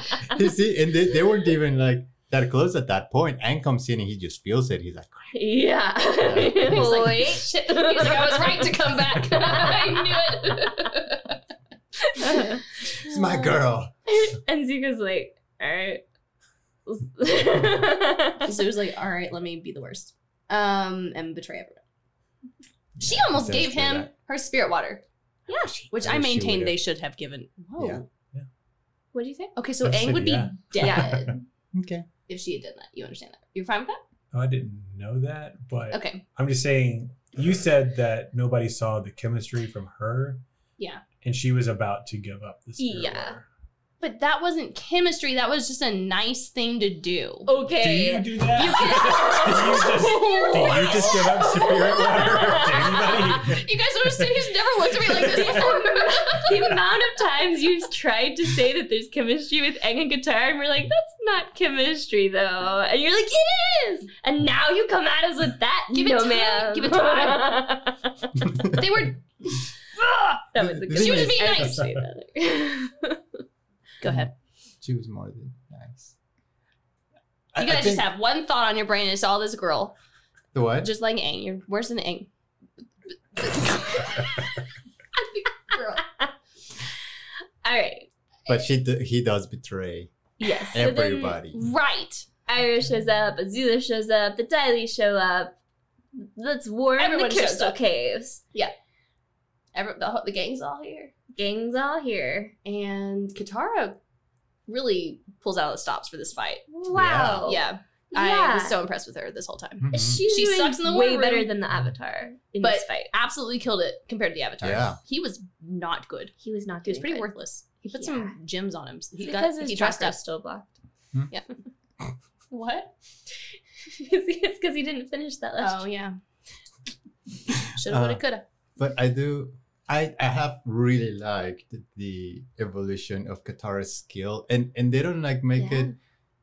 you see and they, they weren't even like that close at that point and comes in and he just feels it he's like yeah. He was like, Boy. "Shit." He was like, I was right to come back. I knew it. it's my girl and Zuko's like, all right. So it was like, all right, let me be the worst. Um, and betray everyone. She almost Does gave do him that. her spirit water. Yeah. Which I wish she maintain would've. they should have given. Whoa. Yeah. What'd you say? Okay, so I Aang said would be yeah. dead okay if she had done that. You understand that? You're fine with that? Oh, I didn't know that, but Okay. I'm just saying. You said that nobody saw the chemistry from her. Yeah. And she was about to give up the spirit Yeah. water. But that wasn't chemistry. That was just a nice thing to do. Do Okay. you do that? You can- you just- do you just give up spirit water to anybody? You guys understand? He's never looked at me like this before. the amount of times you've tried to say that there's chemistry with Aang and Katara, and we're like, that's not chemistry though. And you're like, it is! And now you come at us with that. Give it no, time, ma'am. give it time. they were. Ugh! that was a good She was one. being I nice. appreciate that. Go ahead. she was more than nice I- You I guys think- just have one thought on your brain, and it's all this girl. the what Just like Aang. You're worse than Aang. girl. All right. But she d- he does betray Yes. So then everybody. Right. Ira shows up, Azula shows up, the Daily show up. Let's warn Everyone the shows crystal up. caves. Every, the, whole- the gang's all here. Gang's all here. And Katara really pulls out the stops for this fight. Wow. Oh. Yeah. I Yeah. was so impressed with her this whole time. Mhm. She's She doing sucks in the way war better room. than the Avatar in But- this fight. Absolutely killed it compared to the Avatar. Yeah. He was not good. He was not. He was doing pretty good. worthless. He put Yeah. some gems on him. He It's got because his he dressed chakras up. still blocked. What? it's because he didn't finish that last. Oh yeah. Shoulda, woulda, Uh, coulda. But I do. I, I have really liked the evolution of Katara's skill, and and they don't like make Yeah. it